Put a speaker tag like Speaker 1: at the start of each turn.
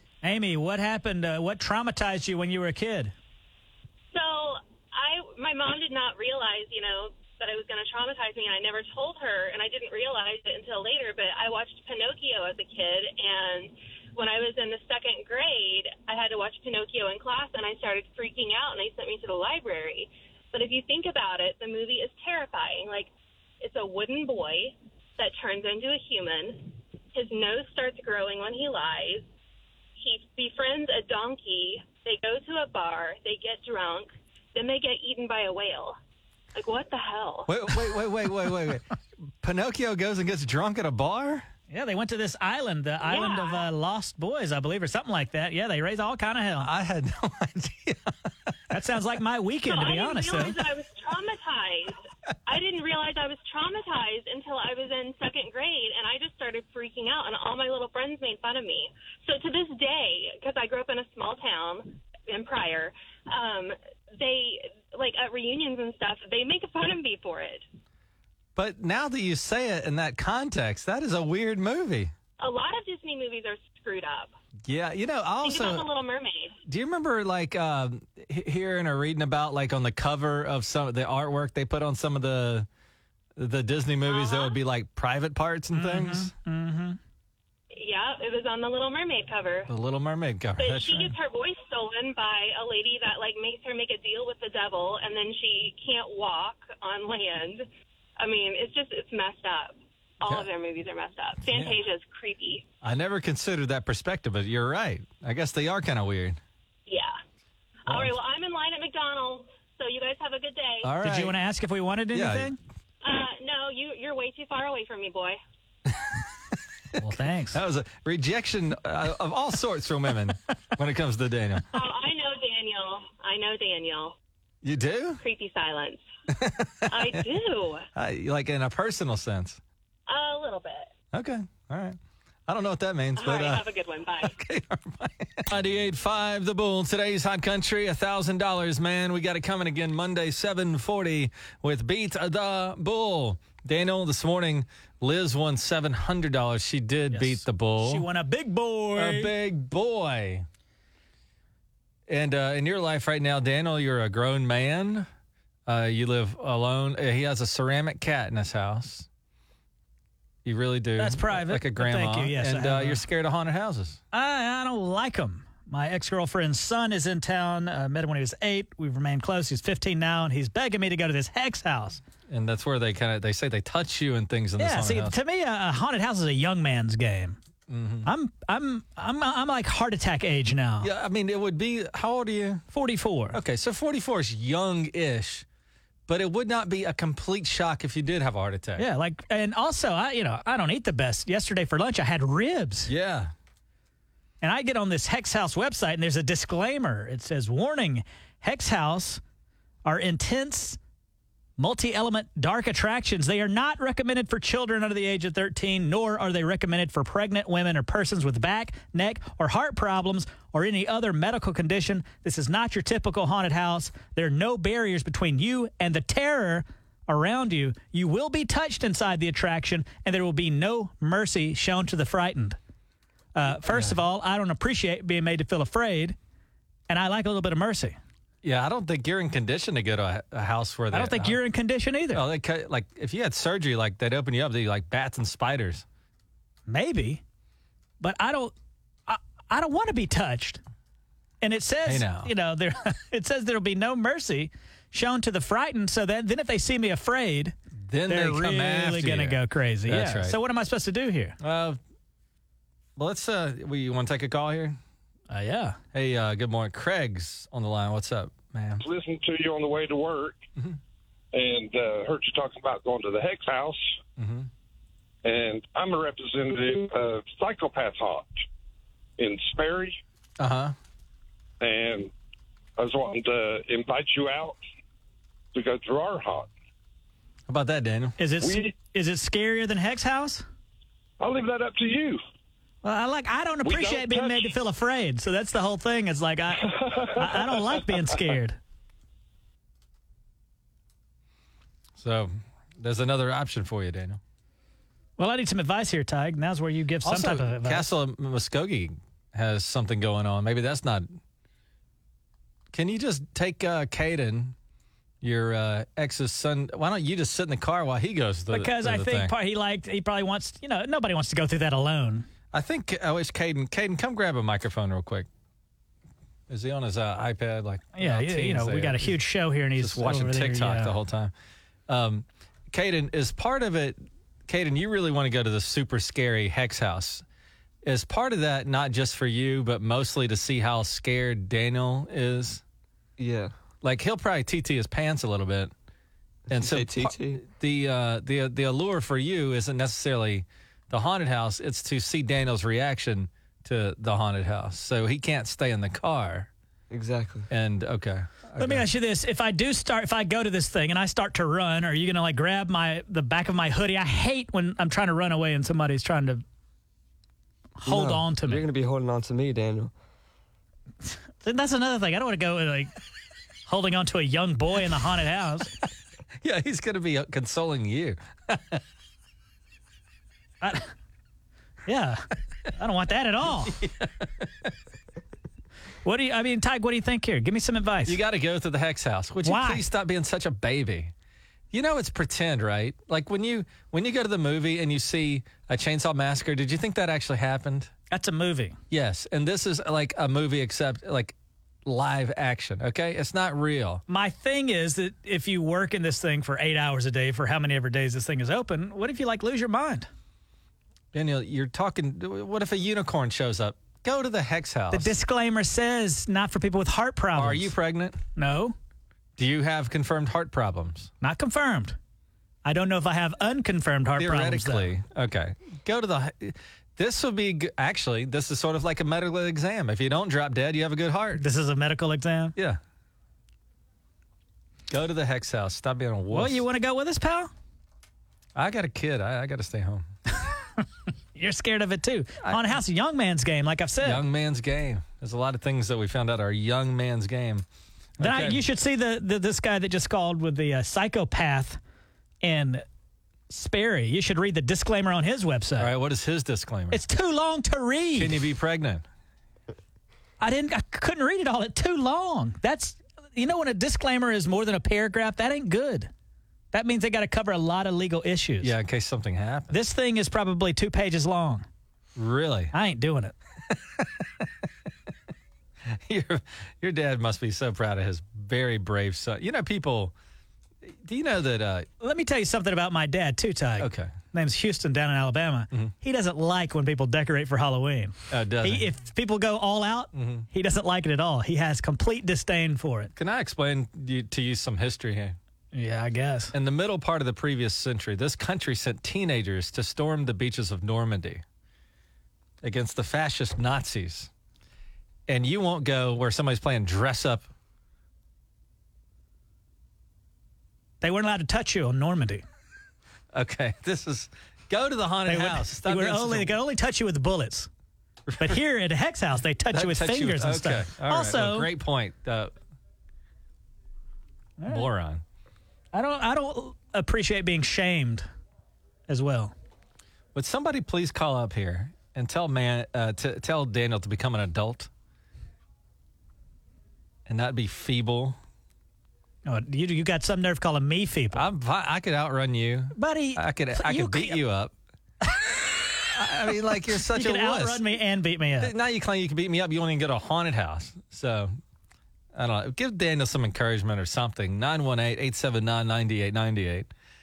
Speaker 1: amy what happened uh, what traumatized you when you were a kid
Speaker 2: So I, my mom did not realize, you know, that it was going to traumatize me, and I never told her, and I didn't realize it until later. But I watched Pinocchio as a kid, and when I was in the second grade, I had to watch Pinocchio in class, and I started freaking out, and they sent me to the library. But if you think about it, the movie is terrifying. Like, it's a wooden boy that turns into a human. His nose starts growing when he lies. he befriends a donkey. They go to a bar. They get drunk. Then they get eaten by a whale. Like what the hell?
Speaker 3: Wait, wait, wait, wait, wait, wait, wait. Pinocchio goes and gets drunk at a bar.
Speaker 1: yeah they went to this island the island of uh, lost boys i believe or something like that yeah they raise all kind of hell
Speaker 3: i had no
Speaker 1: idea that sounds like my weekend to be
Speaker 2: I
Speaker 1: honest
Speaker 2: didn't realize
Speaker 1: though.
Speaker 2: that I was traumatized. I didn't realize I was traumatized until I was in second grade, and I just started freaking out, and all my little friends made fun of me. So to this day, because I grew up in a small town in Pryor, um, they like at reunions and stuff, they make fun of me for it.
Speaker 3: But now that you say it in that context, that is a weird movie.
Speaker 2: A lot of Disney movies are screwed up.
Speaker 3: Yeah, you know. I
Speaker 2: Think about The
Speaker 3: also,
Speaker 2: Little Mermaid.
Speaker 3: do you remember like um, he- hearing or reading about like on the cover of some of the artwork they put on some of the the Disney movies? There would be like private parts and things.
Speaker 1: Uh-huh. Mm-hmm.
Speaker 2: Yeah, it was on The Little Mermaid cover.
Speaker 3: The Little Mermaid cover.
Speaker 2: But
Speaker 3: Oh, That's
Speaker 2: she
Speaker 3: right.
Speaker 2: gets her voice stolen by a lady that like makes her make a deal with the devil, and then she can't walk on land. I mean, it's just it's messed up. All of their movies are messed up. Fantasia is creepy.
Speaker 3: I never considered that perspective, but you're right. I guess they are kind of weird.
Speaker 2: Yeah. All right. Well, I'm in line at McDonald's, so you guys have a good day.
Speaker 3: All
Speaker 1: Did
Speaker 3: right.
Speaker 1: you want to ask if we wanted
Speaker 3: Yeah.
Speaker 1: anything?
Speaker 2: Uh, no, you you're way too far away from me, boy.
Speaker 1: Well, thanks.
Speaker 3: That was a rejection uh, of all sorts from women when it comes to Daniel.
Speaker 2: Oh, I know Daniel. I know Daniel.
Speaker 3: You do?
Speaker 2: Creepy silence. I do.
Speaker 3: Uh, like in a personal sense.
Speaker 2: A little bit.
Speaker 3: Okay. All right. I don't know what that means,
Speaker 2: All
Speaker 3: but
Speaker 2: right.
Speaker 3: uh,
Speaker 2: Have a good one. Bye.
Speaker 3: 98.5 The Bull. Today's Hot Country, $1,000, man. We got it coming again Monday, 740 with Beat the Bull. Daniel, this morning, Liz won $700. She did beat the Bull.
Speaker 1: She won a big boy.
Speaker 3: A big boy. And uh, in your life right now, Daniel, you're a grown man. Uh, you live alone. Uh, He has a ceramic cat in his house. You really do.
Speaker 1: That's private,
Speaker 3: Like a
Speaker 1: but thank
Speaker 3: grandma.
Speaker 1: you, yes, I
Speaker 3: and
Speaker 1: have
Speaker 3: uh,
Speaker 1: a-
Speaker 3: you're scared of haunted houses.
Speaker 1: I, I don't like him. My ex girlfriend's son is in town. Uh, met him when he was eight. We've remained close. He's 15 now, and he's begging me to go to this hex house.
Speaker 3: And that's where they kind of they say they touch you and things in this
Speaker 1: yeah,
Speaker 3: haunted
Speaker 1: see,
Speaker 3: house. Mm-hmm.
Speaker 1: to me, a a haunted house is a young man's game. I'm, I'm, I'm, I'm like heart attack age now.
Speaker 3: yeah, I mean, it would be how old are you?
Speaker 1: 44.
Speaker 3: Okay, so 44 is young-ish, but it would not be a complete shock if you did have a heart attack.
Speaker 1: Yeah, like, and also, I, you know, I don't eat the best. Yesterday for lunch, I had ribs.
Speaker 3: Yeah.
Speaker 1: And I get on this Hex House website, and there's a disclaimer. It says, "Warning: Hex House are intense, multi-element dark attractions. They are not recommended for children under the age of 13, nor are they recommended for pregnant women or persons with back, neck, or heart problems or any other medical condition. This is not your typical haunted house. There are no barriers between you and the terror." Around you, you will be touched inside the attraction, and there will be no mercy shown to the frightened. Uh, first of all, I don't appreciate being made to feel afraid, and I like a little bit of mercy.
Speaker 3: Yeah, I don't think you're in condition to go to a, a house where they.
Speaker 1: I don't think you're in condition either.
Speaker 3: No, they cut, like if you had surgery, like they'd open you up to like bats and spiders.
Speaker 1: Maybe, but I don't. I, I don't want to be touched. And it says,
Speaker 3: Hey, now.
Speaker 1: you know, there. It says there'll be no mercy shown to the frightened. So then, then if they see me afraid,
Speaker 3: Then they
Speaker 1: they're
Speaker 3: come
Speaker 1: really
Speaker 3: after
Speaker 1: gonna
Speaker 3: you.
Speaker 1: go crazy.
Speaker 3: That's
Speaker 1: yeah.
Speaker 3: right.
Speaker 1: So what am I supposed to do here?
Speaker 3: Uh, well, let's. Uh, we you want to take a call here?
Speaker 1: Uh, yeah.
Speaker 3: Hey, uh, good morning, Craig's on the line. What's up, man?
Speaker 4: was listening to you on the way to work
Speaker 1: Mm-hmm.
Speaker 4: and uh, heard you talking about going to the Hex House.
Speaker 1: Mm-hmm.
Speaker 3: Mhm.
Speaker 4: And I'm a representative of Psychopath Haunt in Sperry.
Speaker 3: Uh huh.
Speaker 4: And I was wanting to invite you out to go through our haunt.
Speaker 3: How about that, Daniel?
Speaker 1: Is it
Speaker 4: We-
Speaker 1: is it scarier than Hex House?
Speaker 4: I'll leave that up to you.
Speaker 1: Well, I like I don't
Speaker 4: We don't
Speaker 1: appreciate being
Speaker 4: touch-
Speaker 1: made to feel afraid. So that's the whole thing. It's like I I, I don't like being scared.
Speaker 3: So there's another option for you, Daniel.
Speaker 1: Well, I need some advice here, Tig. Now's where you give some
Speaker 3: also,
Speaker 1: type of advice.
Speaker 3: Castle of Muskogee has something going on. Maybe that's not. Can you just take uh, Caden, your uh, ex's son? Why don't you just sit in the car while he goes? Through the-
Speaker 1: because
Speaker 3: through
Speaker 1: I
Speaker 3: the
Speaker 1: think
Speaker 3: thing?
Speaker 1: part he liked he probably wants you know nobody wants to go through that alone.
Speaker 3: I think I wish Caden. Caden, come grab a microphone real quick. Is he on his uh, iPad? Like
Speaker 1: Yeah,
Speaker 3: our
Speaker 1: you, you
Speaker 3: teens
Speaker 1: know we
Speaker 3: there?
Speaker 1: got a huge show here, and he's
Speaker 3: just watching
Speaker 1: over there,
Speaker 3: TikTok
Speaker 1: yeah.
Speaker 3: the whole time. Um, Caden, is part of it, Caden, you really want to go to the super scary hex house. Is part of that not just for you, but mostly to see how scared Daniel is?
Speaker 5: Yeah.
Speaker 3: Like he'll probably TT his pants a little bit. And so TT? the uh, the the allure for you isn't necessarily the haunted house, it's to see Daniel's reaction to the haunted house. So he can't stay in the car.
Speaker 5: Exactly.
Speaker 3: And okay.
Speaker 1: Let me ask you this: If I do start, if I go to this thing and I start to run, are you going to like grab my the back of my hoodie? I hate when I'm trying to run away and somebody's trying to hold
Speaker 5: No,
Speaker 1: on to me.
Speaker 5: You're gonna be holding on to me, Daniel.
Speaker 1: Then That's another thing. I don't want to go and, like holding on to a young boy in the haunted house.
Speaker 3: Yeah, he's going to be uh, consoling you.
Speaker 1: I, yeah, I don't want that at all. What do you? I mean, Tig, what do you think here? Give me some advice.
Speaker 3: You got to go to the Hex House. Would you
Speaker 1: Why?
Speaker 3: please stop being such a baby? You know it's pretend, right? Like when you when you go to the movie and you see a Chainsaw Massacre, did you think that actually happened?
Speaker 1: That's a movie.
Speaker 3: Yes, and this is like a movie except like live action, okay? It's not real.
Speaker 1: My thing is that if you work in this thing for eight hours a day, for how many ever days this thing is open, what if you like lose your mind?
Speaker 3: Daniel, you're talking. What if a unicorn shows up? Go to the hex house.
Speaker 1: The disclaimer says not for people with heart problems.
Speaker 3: Are you pregnant?
Speaker 1: No.
Speaker 3: Do you have confirmed heart problems?
Speaker 1: Not confirmed. I don't know if I have unconfirmed heart problems.
Speaker 3: Theoretically, okay. Go to the. This would be g- actually. This is sort of like a medical exam. If you don't drop dead, you have a good heart.
Speaker 1: This is a medical exam.
Speaker 3: Yeah. Go to the hex house. Stop being a wuss.
Speaker 1: Well, you want to go with us, pal?
Speaker 3: I got a kid. I, I got to stay home.
Speaker 1: You're scared of it too. On house, a young man's game, like I've said.
Speaker 3: Young man's game. There's a lot of things that we found out are young man's game.
Speaker 1: Then I- you should see the, the this guy that just called with the uh, psychopath and Sperry. You should read the disclaimer on his website.
Speaker 3: All right, what is his disclaimer?
Speaker 1: It's too long to read.
Speaker 3: Can you be pregnant?
Speaker 1: I didn't. I couldn't read it all. It's too long. That's you know when a disclaimer is more than a paragraph, that ain't good. That means they got to cover a lot of legal issues.
Speaker 3: Yeah, in case something happens.
Speaker 1: This thing is probably two pages long.
Speaker 3: Really?
Speaker 1: I ain't doing it.
Speaker 3: your your dad must be so proud of his very brave son. You know, people. Do you know that? Uh,
Speaker 1: Let me tell you something about my dad too, Ty.
Speaker 3: Okay.
Speaker 1: Name's Houston down in Alabama. He doesn't like when people decorate for Halloween.
Speaker 3: uh, does
Speaker 1: He, if people go all out, he doesn't like it at all. He has complete disdain for it.
Speaker 3: Can I explain you, to you some history here?
Speaker 1: Yeah, I guess.
Speaker 3: In the middle part of the previous century, this country sent teenagers to storm the beaches of Normandy against the fascist Nazis. And you won't go where somebody's playing dress up.
Speaker 1: They weren't allowed to touch you on Normandy.
Speaker 3: Okay, this is go to the haunted
Speaker 1: would-
Speaker 3: house.
Speaker 1: they,
Speaker 3: Stop
Speaker 1: were
Speaker 3: being such
Speaker 1: only,
Speaker 3: a-
Speaker 1: they could only touch you with bullets. But here at Hex House, they touch
Speaker 3: That
Speaker 1: you with
Speaker 3: touch
Speaker 1: fingers and
Speaker 3: okay,
Speaker 1: stuff.
Speaker 3: all right,
Speaker 1: also,
Speaker 3: well, great point, uh, moron.
Speaker 1: I don't I don't appreciate being shamed as well.
Speaker 3: Would somebody please call up here and tell man uh, t- tell Daniel to become an adult and not be feeble?
Speaker 1: Oh, you you got some nerve calling me feeble.
Speaker 3: I'm fi- I could outrun you,
Speaker 1: buddy.
Speaker 3: I could I
Speaker 1: you
Speaker 3: could beat you up. I I mean, like you're such
Speaker 1: you
Speaker 3: a
Speaker 1: can
Speaker 3: wuss.
Speaker 1: outrun me and beat me up.
Speaker 3: Now you claim you can beat me up. You won't even go to a haunted house. So I don't know. Give Daniel some encouragement or something. 918-879-9898.